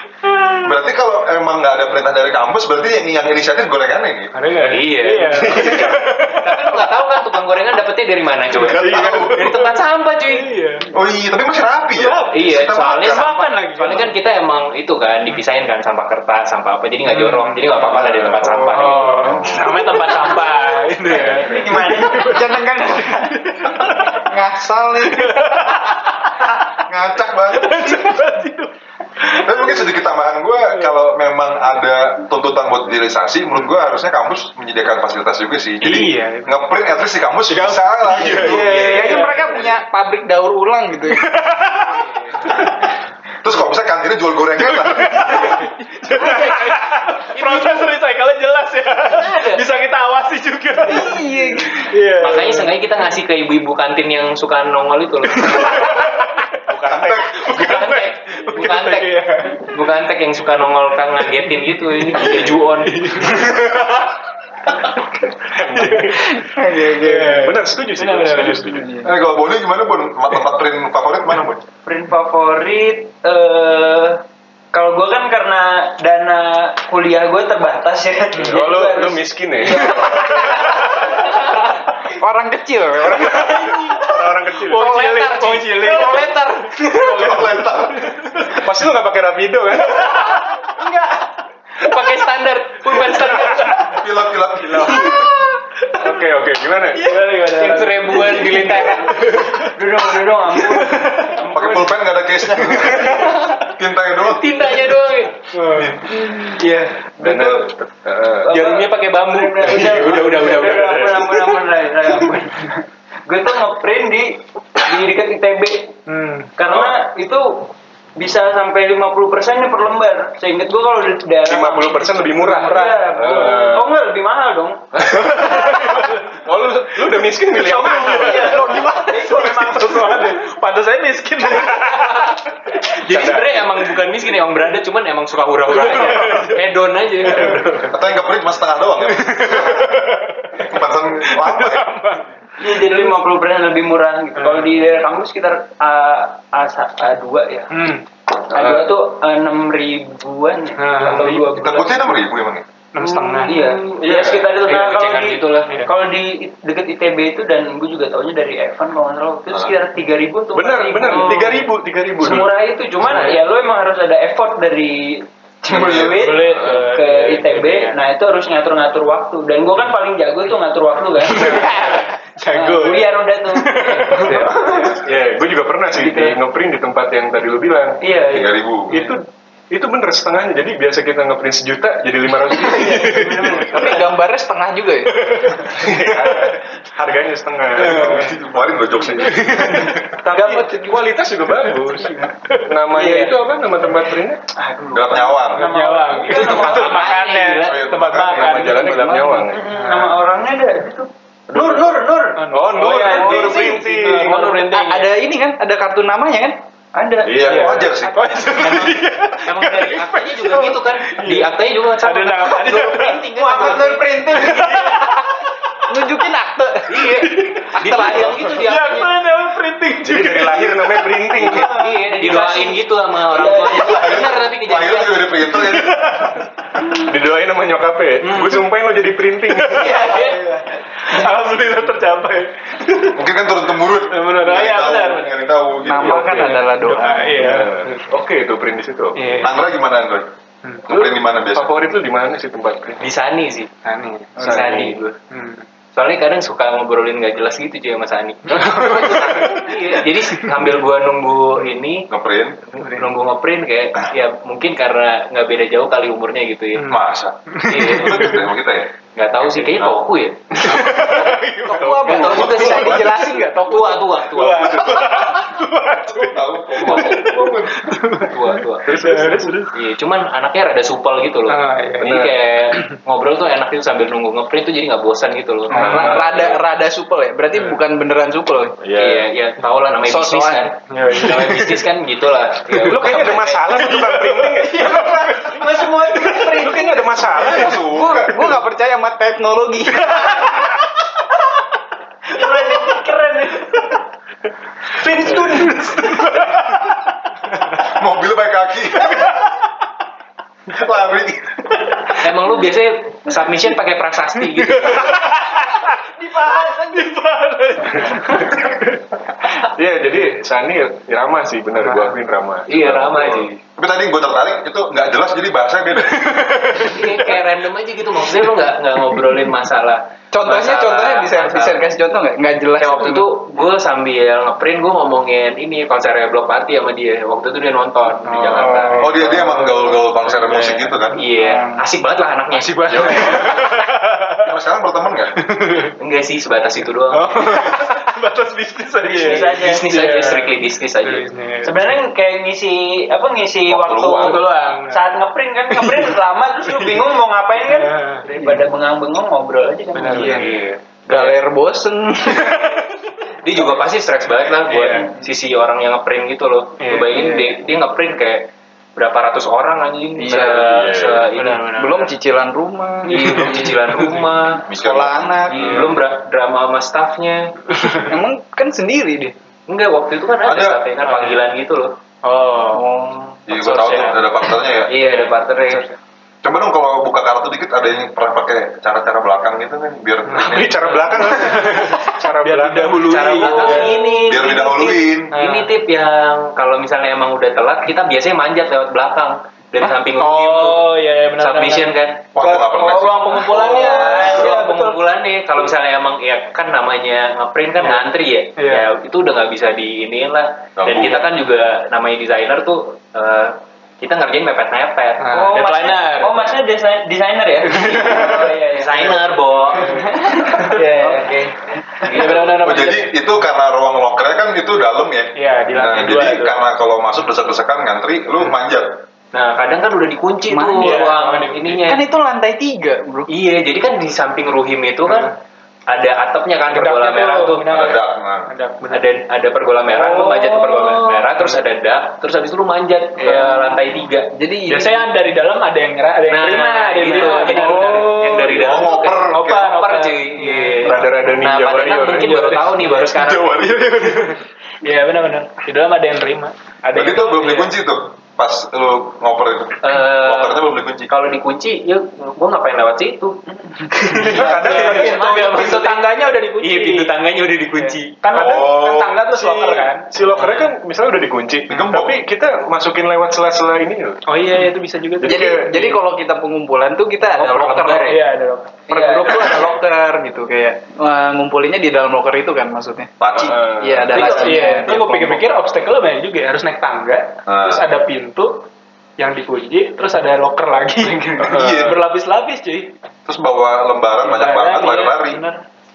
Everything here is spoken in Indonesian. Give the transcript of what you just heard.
Berarti kalau emang nggak ada perintah dari kampus, berarti yang, yang inisiatif gorengan ini. Ada nggak? Iya. Iya. Tapi lu nggak tahu tukang gorengan dapetnya dari mana coba? Iya. Dari tempat sampah cuy. Iya. Oh iya, tapi masih rapi ya. Iya, Kita soalnya makan. sampah lagi. Soalnya kan kita emang itu kan dipisahin kan sampah kertas, sampah apa, jadi nggak jorong, jadi nggak apa-apa lah di tempat sampah. Oh, namanya tempat sampah itu ya. Ini gimana? jangan kan ngasal nih ngacak banget. Tapi mungkin sedikit tambahan gue, kalau memang ada tuntutan buat digitalisasi, menurut gue harusnya kampus menyediakan fasilitas juga sih. Jadi Iya. ngeprint at least di kampus bisa lah gitu. ya kan mereka punya pabrik daur ulang gitu ya Terus kalau bisa kantinnya jual gorengan lah. Proses recycle jelas ya. Bisa kita awasi juga. iya Iya. Makanya sengaja kita ngasih ke ibu-ibu kantin yang suka nongol itu loh. Bukan tek. Bukan tek, bukan tek, iya. bukan tek yang suka nongol kan ngagetin gitu ini keju on. Iya, iya. Benar, setuju sih. Benar, benar, setuju. Eh kalau Boni gimana Bon? Tempat tempat print favorit mana Bon? print favorit eh kalau gue kan karena dana kuliah gue terbatas ya jadi Oh, lu, gua lu harus- miskin ya? Orang kecil, orang Orang-orang kecil. Wong cilik, wong cilik. proletar. Pasti lu gak pakai rapido kan? Pakai standar, urban standar. Pilot pilot pilot. Oke, oke. Gimana? Gimana gimana? Yang seribuan di lintera. dudung dudung ampun Pakai pulpen nggak ada case-nya. Tintanya doang. Tintanya doang. ya. Iya. Benar. Eh, Jarumnya pakai bambu. udah Udah, udah, udah, ampun ampun ampun ampun gue tuh ngeprint di di dekat ITB Hmm. karena itu bisa sampai 50% nya per lembar seingat gue kalau di daerah 50% lebih murah. Iya, betul. Eh. Oh enggak, lebih mahal dong. Oh, lu, lu udah miskin milih yang mana? Lo gimana? Itu emang Pantas saya miskin. Jadi sebenarnya emang bukan miskin, emang berada, cuman emang suka hura-hura aja. Hedon aja. Atau yang keprint mas setengah doang ya? Pantesan lama ya? Iya, jadi 50% lebih murah gitu. Kalau di daerah kampus sekitar A, A, A2 ya. Hmm. A2 tuh enam ribuan ya. Ah, atau dua enam ribu emang ya? Enam setengah. Iya, iya sekitar itu. Iya, Nah, kalau di gitulah, iya. kalau di deket ITB itu dan gue juga taunya dari Evan kalau nggak salah itu Ah. sekitar tiga ribu tuh. Benar, 4.000. benar. Oh. 3000, 3000 dulu. Semurah itu, cuman ya lo emang harus ada effort dari Cibulit Cibulit ke, ke ITB. ITB. Nah itu harus ngatur-ngatur waktu. Dan gue kan paling jago tuh ngatur waktu kan. Jago. Nah, biar udah tuh. Ya, gue juga pernah sih di ngeprint di tempat yang tadi lu bilang. iya. Tiga iya. ribu. Itu itu bener setengahnya. Jadi biasa kita ngeprint sejuta jadi 500 ribu. Tapi gambarnya setengah juga ya. Harganya setengah. Kemarin lo jokesnya. Tapi kualitas juga bagus. Namanya Iya. itu apa? Nama tempat printnya? Gelap nyawang. Nama- Nyawang. Itu tempat makannya. Oh, iya, Tempat makan. makan. Nama jalannya Gelap Nyawang. ya? Nama orangnya ada itu. Nur, Nur, Nur. Oh, Nur, iya, Nur Printing. ada ini kan, ada kartu namanya kan? Ada. Iya, wajar sih. Emang dari aktanya juga gitu kan. Di aktanya juga sama. Ada nama. Ada printing kan. Printing. Nunjukin akte. Iya. Dipajang gitu di aktanya. printing. Jadi dari lahir namanya printing. Iya, didoain gitu sama orang tuanya. Benar tapi Lahir kejadian. juga dari printer ya. Didoain sama nyokapnya. Gue sumpahin lo jadi printing. Alhamdulillah tercapai. Mungkin kan turun temurun. Benar, iya, tahu, benar. tahu gitu. Nama kan adalah doa. Iya. Oke, itu print di situ. Iya. Nangra gimana Android? Ngeprint di mana biasa? Favorit lu di mana sih tempat print? Di Sani sih. Di Sani gue. Hmm. Soalnya kadang suka ngobrolin gak jelas gitu cuy sama Sani. iya, jadi sambil gua nunggu ini Ngeprint? nunggu ngeprint kayak ya mungkin karena nggak beda jauh kali umurnya gitu ya. Masa? Iya. Gitu kita ya? Nggak tahu sih kayaknya toku ya. Toku apa? Nggak tahu juga sih. Bisa dijelasin nggak? Toku Tua tua tua. Tahu. Tua tua. Terus, terus, terus, terus. Iya, cuman anaknya rada supel gitu loh. Ah, iya. Jadi kayak ngobrol tuh enak itu sambil nunggu ngeprint tuh jadi nggak bosan gitu loh. Ra- Rada rada supel ya. Berarti bukan beneran supel. Iya, ya tau lah namanya bisnis kan. namanya bisnis kan gitulah. Ya, Lu kayaknya ada masalah sama tukang printing ya? Mas semua kayaknya ada masalah ya? Gua gua nggak percaya sama teknologi. keren, keren. Finstun. Mobil pakai kaki. Lari. Emang lu biasanya submission pakai prasasti gitu. Iya, jadi Sani ramah sih, bener gua akuin ramah. iya, ramah sih. Tapi tadi gue tertarik itu nggak jelas jadi bahasa beda. Iya, kayak random aja gitu maksudnya lu nggak nggak ngobrolin masalah. Contohnya masalah- contohnya bisa bisa masalah. kasih contoh nggak? Nggak jelas. Kayak waktu itu gue sambil ngeprint gue ngomongin ini konsernya Block Party sama dia. Waktu itu dia nonton di Jakarta. Oh dia dia emang gaul-gaul konser musik gitu kan? Iya, asik banget lah anaknya. Asik banget. Kalau sekarang berteman nggak? Enggak sih, sebatas itu doang. Batas bisnis aja. Bisnis aja. bisnis aja, strictly bisnis aja. Sebenarnya kayak ngisi apa ngisi Waktu waktu, luang. Waktu luang. saat ngeprint kan ngeprint lama terus lu bingung mau ngapain kan daripada bengang-bengong ngobrol aja kan Benar, Iya. Iya. galer bosen. Dia juga pasti stres banget lah buat Iya. sisi orang yang ngeprint gitu loh. Iya, Lu bayangin iya. dia, dia ngeprint kayak berapa ratus orang anjing Iya, se, iya, se iya. ini belum cicilan rumah Iya, belum cicilan rumah sekolah anak Iya, belum dra- drama sama staffnya emang kan sendiri deh enggak waktu itu kan ada, Ada. staffnya kan panggilan gitu loh Oh. oh Iya, gue tahu tuh ada partnernya ya. iya ada partnernya Coba dong kalau buka kartu dikit ada yang pernah pakai cara-cara belakang gitu kan biar Ini cara belakang kan? cara Biar belakang. didahului. cara belakang ini biar ini didahuluin. tip- ini tip yang kalau misalnya emang udah telat kita biasanya manjat lewat belakang dari samping ruang tuh Oh, iya iya benar. submission kan Wah, pernah sih. ruang pengumpulannya. Iya, Iya, betul. pengumpulan nih kalau misalnya emang ya kan namanya ngeprint kan ngantri ya. Iya. Ya itu udah nggak bisa diiniin lah. Dan kita kan juga namanya desainer tuh eh, kita ngerjain mepet-mepet. Nah, Oh, deadliner. maksudnya, oh maksudnya desain, desainer ya? oh iya iya. Desainer, Bo. Iya. Oke. Benar-benar. Oh, jadi itu karena ruang lokernya kan itu dalam ya. Iya, di Nah, lantai dua jadi itu. karena kalau masuk desak-desakan ngantri, lu manjat. Nah, kadang kan udah dikunci tuh Mana? ruang Iya. ininya. kan itu lantai tiga bro Iya, jadi kan di samping ruhim itu kan ada atapnya kan pergola merah tuh. Ada. Nah. Ada ada ada pergola merah, lu manjat ke pergola merah, terus ada dak, terus habis itu lu manjat ke Iya. lantai tiga. jadi ini- Biasanya dari dalam ada yang ada yang Nah, terima, ada yang gitu, benar. yang dari Oh, dalam ngoper. ngoper, Oke. ngoper cuy. Iya. Rada-rada Nah, ninja Danang warrior. mungkin Ninja baru tahu nih baru sekarang. Jawa Iya benar-benar. Di dalam ada yang terima. Ada Berarti yang itu belum dikunci tuh pas lu ngoper itu. Eh, Lokernya belum dikunci. Kalau dikunci, ya gua ngapain lewat situ? Kadang Iya, pintu, pintu maksudnya? tangganya udah dikunci. Iya, pintu tangganya udah dikunci. Kan ada Oh. kan tangga terus si, locker kan. si lokernya kan misalnya udah dikunci, Digembok. tapi kita masukin lewat sela-sela ini loh. Oh iya itu bisa juga tuh. jadi jadi kalau kita pengumpulan tuh kita ada Oh, locker ya? Iya ada locker. per Iya. grup tuh ada locker gitu kayak eh, ngumpulinnya di dalam locker itu kan maksudnya Laci. Iya ada Tapi lacinya, iya, gue pikir-pikir obstacle banyak juga ya. Harus naik tangga, Ah. terus ada pintu yang dikunci, terus ada locker lagi. Iya. Berlapis-lapis cuy. Terus bawa lembaran banyak banget Iya, lari-lari. bener.